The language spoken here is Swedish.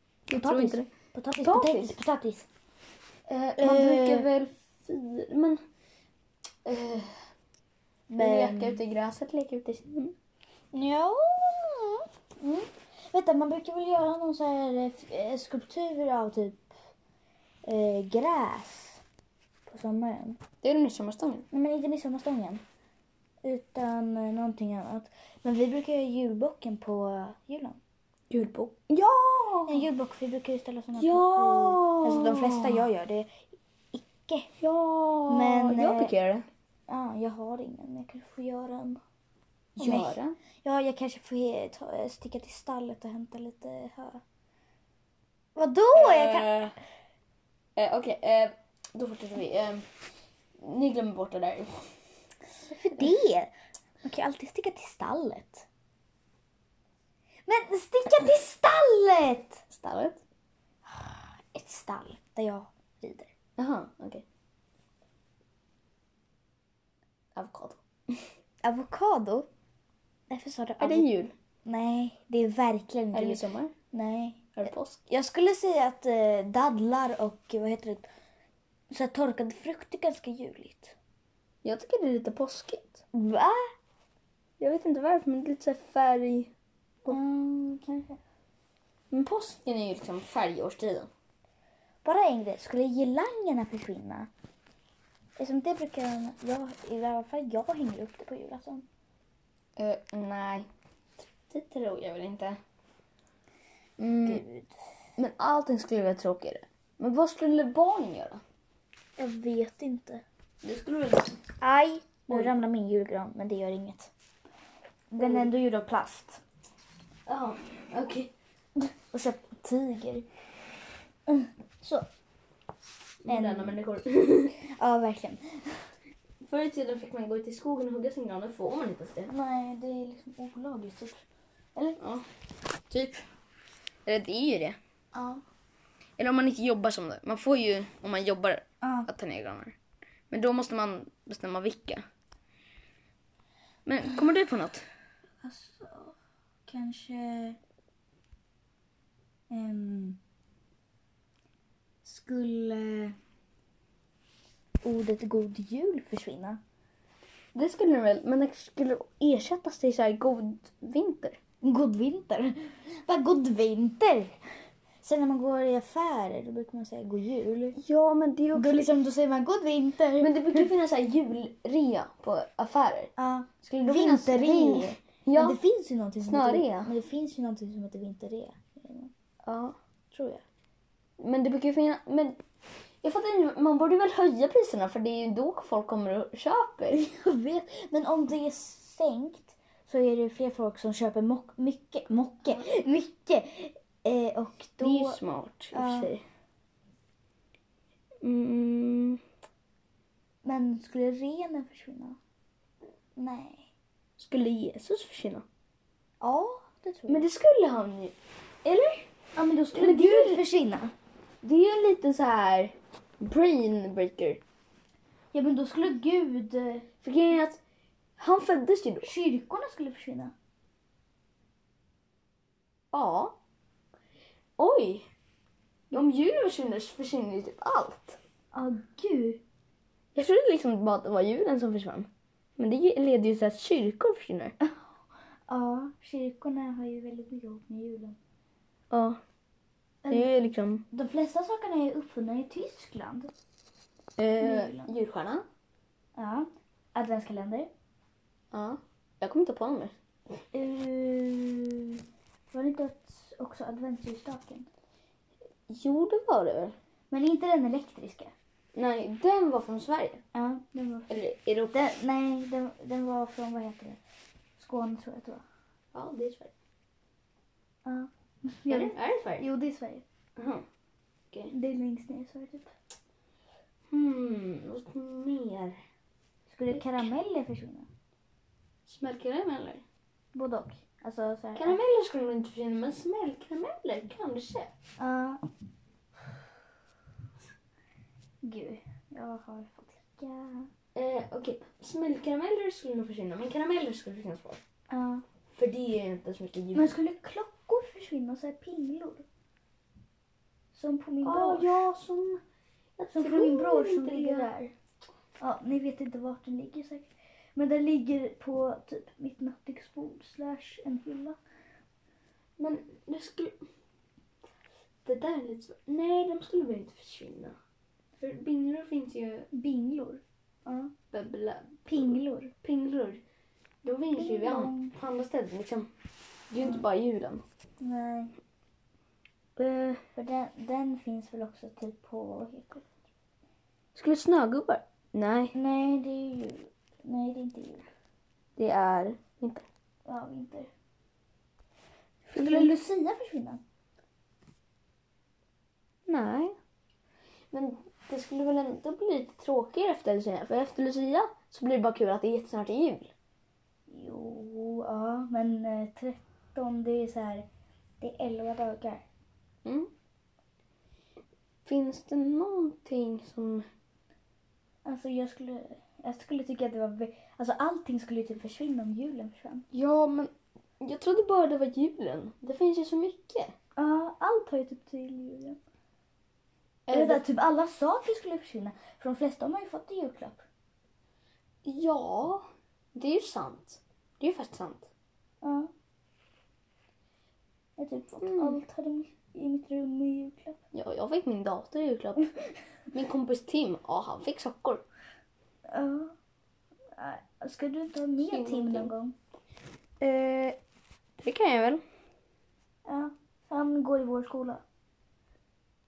Jag tror Potatis. inte det. Potatis, Potatis. potatis, potatis. Eh, Man Eh. brukar väl fira... Men... eh, Men- Leka ute i gräset, leka ute i snön. Ja. Mm. Vänta, man brukar väl göra någon så här eh, f- eh, skulptur av typ eh, gräs på sommaren. Det är den midsommarstången. Nej, men inte midsommarstången. Utan eh, någonting annat. Men vi brukar göra julbocken på julen. Julbok. Ja! En julbock, vi brukar ju ställa såna på- Ja! i- Alltså de flesta jag gör det. Icke. Ja! Men, jag eh, brukar göra det. Ja, jag har ingen men jag kanske får göra en. Åh, nej. Göra? Ja, jag kanske får he- ta, sticka till stallet och hämta lite hö. Vadå? Jag kan... Eh, eh, Okej, eh, då fortsätter vi. Eh, ni glömmer bort det där. För det? Man kan ju alltid sticka till stallet. Men sticka till stallet! Stallet? Ett stall där jag rider. Jaha, okej. Avokado. Avokado? Därför sa du Är det avo- jul? Nej, det är verkligen Är inte det jul. midsommar? Nej. Är det påsk? Jag skulle säga att eh, dadlar och eh, vad heter det? Så här torkad frukt är ganska juligt. Jag tycker det är lite påskigt. Va? Jag vet inte varför, men det är lite så här färg. Mm, kanske. Men påsken är ju liksom färgårstiden. Bara en grej, skulle girlangerna försvinna? Eftersom det brukar jag, i alla fall jag hänger upp det på julafton. Eh, nej, det tror jag väl inte. Mm, Gud. men allting skulle vara tråkigare. Men vad skulle barnen göra? Jag vet inte. Det skulle väl... Aj, nu Oj. ramlar min julgran, men det gör inget. Den är ändå gjord av plast. Ja, okej. Och köpt på Tiger. Mm. Så. Moderna människor. Ja, verkligen. Förr i tiden fick man gå ut i skogen och hugga sin gran. Nu får man inte ens det. Nej, det är liksom olagligt typ. Ja, typ. Eller det är ju det. Ja. Eller om man inte jobbar som det. Man får ju, om man jobbar, Ja. att ta ner granar. Men då måste man bestämma vilka. Men kommer du på något? Alltså, kanske... ehm, skulle ordet god jul försvinna? Det skulle den väl, men den skulle ersättas till så här god vinter. God vinter. Vad god vinter? Sen när man går i affärer då brukar man säga god jul. Ja, men det är Då, liksom, då säger man god vinter. Men det brukar ju finnas så här julrea på affärer. ja. Skulle då finnas Vinterrea. vin- Ja. Ja. Men det finns ju någonting som Snörea. Heter, men det finns ju någonting som heter vinterrea. ja. Tror jag. Men det brukar ju finnas... Men jag fattar inte, man borde väl höja priserna för det är ju då folk kommer och köper. Jag vet. Men om det är sänkt så är det fler folk som köper mock, mycket, mocke, mycket. Eh, och Det är ju då... smart i och Ja. för sig. Mm, Men skulle renen försvinna? Nej. skulle Jesus försvinna? Ja, det tror jag. Men det skulle han ju. Eller? Ja men då skulle Men det ju... försvinna? Det är ju en liten så här brain breaker. Ja men då skulle Gud, eh, För grejen är att han föddes ju då. kyrkorna skulle försvinna. Ja. Oj! Om julen försvinner så försvinner ju typ allt. Ja gud. Jag trodde liksom bara att det var julen som försvann. Men det leder ju till att kyrkor försvinner. Ja, kyrkorna har ju väldigt mycket ihop med julen. Ja. Det är ju liksom... De flesta sakerna är uppfunna i Tyskland. Eh, julstjärnan. Ja. Adventskalender. Ja. Jag kommer inte på någon mer. Uh, Eh, var det inte att- också adventsljusstaken? Jo, det var det väl. Men inte den elektriska. Nej, den var från Sverige. Ja, den var... Eller Europa. Den, nej, den, den var från, vad heter det? Skåne tror jag att det var. Ja, det är Sverige. Ja. Är det, är det Sverige? Jo, det är Sverige. Jaha. Det är längst ner i Sverige typ. Hmm, något mer. Skulle karameller försvinna? Smällkarameller? eller? Både och. Alltså så här. Karameller skulle nog inte försvinna, men smällkarameller kanske. Ja. Gud, jag har fått ligga. Eh, Okej, smällkarameller skulle nog försvinna, men karameller skulle finnas kvar. Ja. För det är inte så mycket Men jul. skulle klockor försvinna? Så här pinglor? Som på min Ja, bror. ja, som... Jag Som på tror min bror som inte det. ligger där. Ja, ni vet inte vart den ligger säkert. Men den ligger på typ mitt nattduksbord slash en hylla. Men det skulle... Det där är lite svårt. Nej, de skulle väl inte försvinna. För binglor finns ju... Binglor. Ja. Bubbla, Pinglor. pinglor. De finns ju i an- på andra ställen liksom. Det är ju inte bara julen. Nej. Eh, För den, den finns väl också typ på Heko? skulle snögubbar? Nej, Nej, det är ju... Nej, det är inte jul. det är inte. Ja, vinter. Skulle Lucia försvinna? Nej. Men det skulle väl ändå bli lite tråkigare efter Lucia. För efter Lucia så blir det bara kul att det är jättesnart är jul. Jo, ja, men eh, 13 det är så här... Det är 11 dagar. Mm. Finns det någonting som... Alltså jag skulle, jag skulle tycka att det var... vä- Alltså allting skulle ju typ försvinna om julen försvann. Ja, men jag trodde bara det var julen. Det finns ju så mycket. Ja, allt har ju typ till julen. Eller där, typ alla saker skulle försvinna. För de flesta har man ju fått i julklapp. Ja, det är ju sant. Det är ju faktiskt sant. Ja. Jag har typ fått Mm. allt hade mi- i mitt rum i julklapp. Ja, jag fick min dator i julklapp. Min kompis Tim, ja han fick sockor. Ja. Nej, Ska du inte ha med Kring Tim någon någonting. gång? Eh, det kan jag väl. Ja. Han går i vår skola.